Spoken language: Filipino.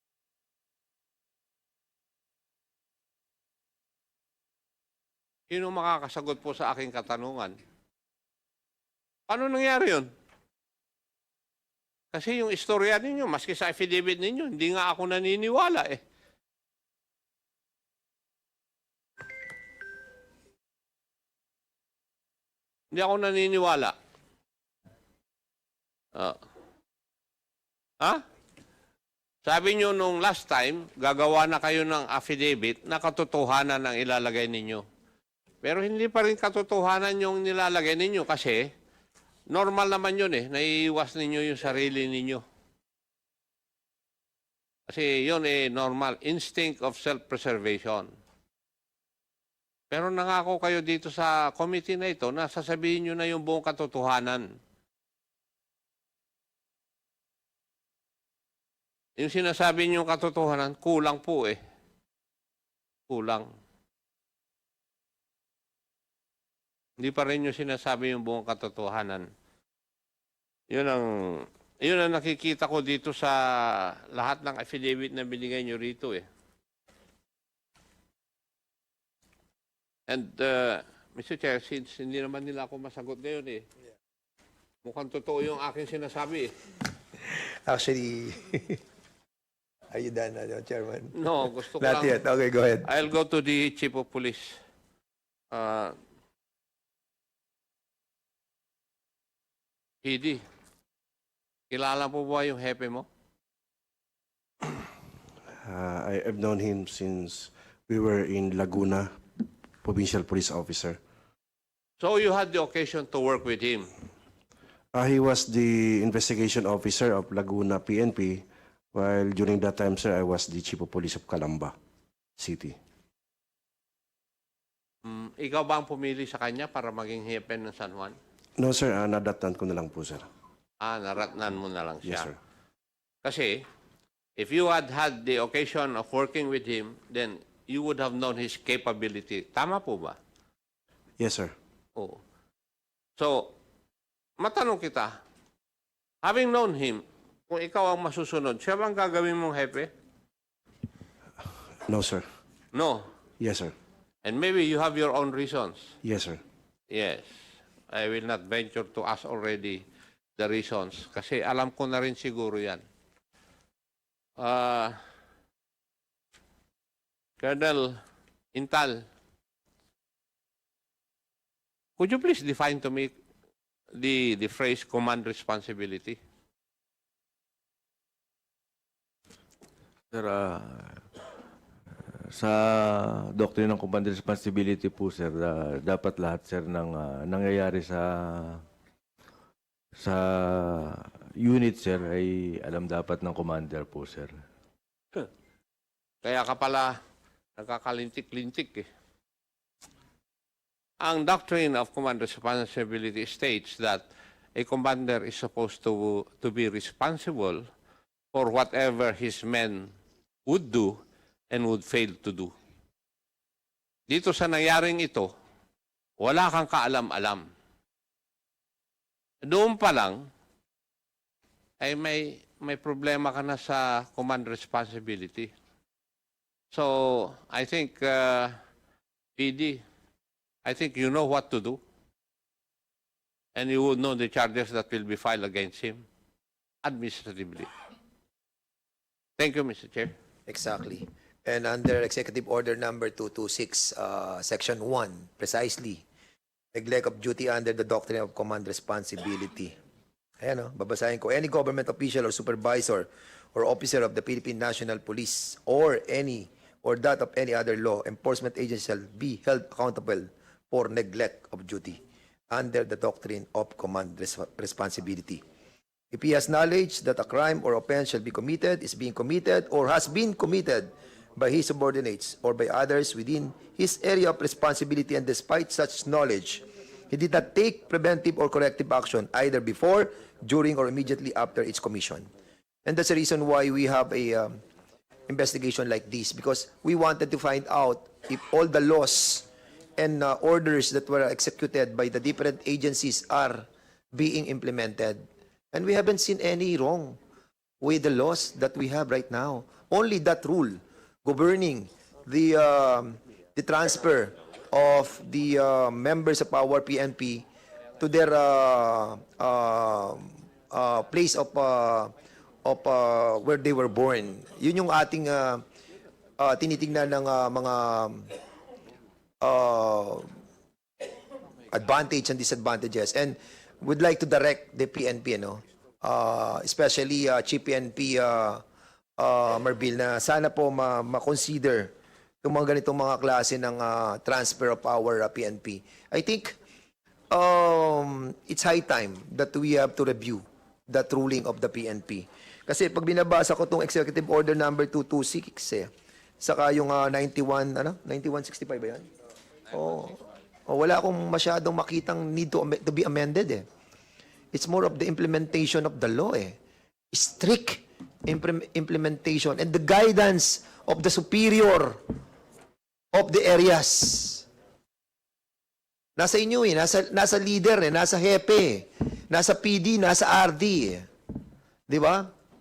yun? Makakasagot po sa aking katanungan? Paano nangyari yun? Kasi yung istorya ninyo, maski sa affidavit ninyo, hindi nga ako naniniwala eh. Hindi ako naniniwala. Ah. ha? Sabi nyo nung last time, gagawa na kayo ng affidavit na katotohanan ang ilalagay ninyo. Pero hindi pa rin katotohanan yung nilalagay ninyo kasi normal naman yun eh. Naiiwas ninyo yung sarili ninyo. Kasi yun eh normal. Instinct of self-preservation. Pero nangako kayo dito sa committee na ito na sasabihin nyo na yung buong katotohanan. Yung sinasabi nyo katotohanan, kulang po eh. Kulang. Hindi pa rin nyo sinasabi yung buong katotohanan. Yun ang, yun ang nakikita ko dito sa lahat ng affidavit na binigay nyo rito eh. And, uh, Mr. Chair, since hindi naman nila ako masagot ngayon eh, mukhang totoo yung aking sinasabi eh. Actually, are you done, uh, Chairman? No, gusto ko Not lang. yet. Okay, go ahead. I'll go to the Chief of Police. Uh, PD, kilala po ba yung hepe mo? Uh, I have known him since we were in Laguna, provincial police officer. So you had the occasion to work with him. Uh, he was the investigation officer of Laguna PNP, while during that time, sir, I was the chief of police of Calamba City. Mm, ikaw ba ang pumili sa kanya para maging hepe ng San Juan? No, sir, uh, nadatnan ko na lang po, sir. Ah, naratnan mo na lang Yes, siya. sir. Kasi, if you had had the occasion of working with him, then you would have known his capability. Tama po ba? Yes, sir. Oo. So, matanong kita, having known him, kung ikaw ang masusunod, siya bang gagawin mong hepe? No, sir. No. Yes, sir. And maybe you have your own reasons. Yes, sir. Yes. I will not venture to ask already the reasons kasi alam ko na rin siguro yan. Ah, Colonel Intal, could you please define to me the, the phrase command responsibility? Sir, ah, sa doctrine ng command responsibility po, sir, ah, dapat lahat, sir, ng ah, nangyayari sa sa unit, sir, ay alam dapat ng commander po, sir. Kaya ka pala nakakalintik-lintik eh. Ang doctrine of command responsibility states that a commander is supposed to, to be responsible for whatever his men would do and would fail to do. Dito sa nangyaring ito, wala kang kaalam-alam. Doon pa lang, ay may, may problema ka na sa command responsibility. So, I think, uh, PD, I think you know what to do. And you would know the charges that will be filed against him administratively. Thank you, Mr. Chair. Exactly. And under Executive Order Number 226, uh, Section 1, precisely, neglect of duty under the doctrine of command responsibility. Ayan o, babasahin ko. Any government official or supervisor or officer of the Philippine National Police or any or that of any other law enforcement agency shall be held accountable for neglect of duty under the doctrine of command res- responsibility. If he has knowledge that a crime or offense shall be committed, is being committed, or has been committed by his subordinates or by others within his area of responsibility, and despite such knowledge, he did not take preventive or corrective action either before, during, or immediately after its commission. And that's the reason why we have a um, investigation like this, because we wanted to find out if all the laws and uh, orders that were executed by the different agencies are being implemented. And we haven't seen any wrong with the laws that we have right now. Only that rule governing the um, the transfer of the uh, members of our PNP to their uh, uh, uh, place of uh, of uh, where they were born. Yun yung ating uh, uh, tinitingnan ng uh, mga uh, advantage and disadvantages. And would like to direct the PNP, ano, uh, especially uh, Chief PNP uh, uh, Marbil, na sana po ma- ma-consider itong mga ganitong mga klase ng uh, transfer of our uh, PNP. I think um, it's high time that we have to review that ruling of the PNP. Kasi pag binabasa ko itong Executive Order number 226 eh, saka yung uh, 91, ano? 9165 ba yan? Oh, oh, wala akong masyadong makitang need to, to be amended eh. It's more of the implementation of the law eh. Strict implementation and the guidance of the superior of the areas. Nasa inyo eh, nasa, nasa leader eh, nasa hepe eh, nasa PD, nasa RD eh. Di ba?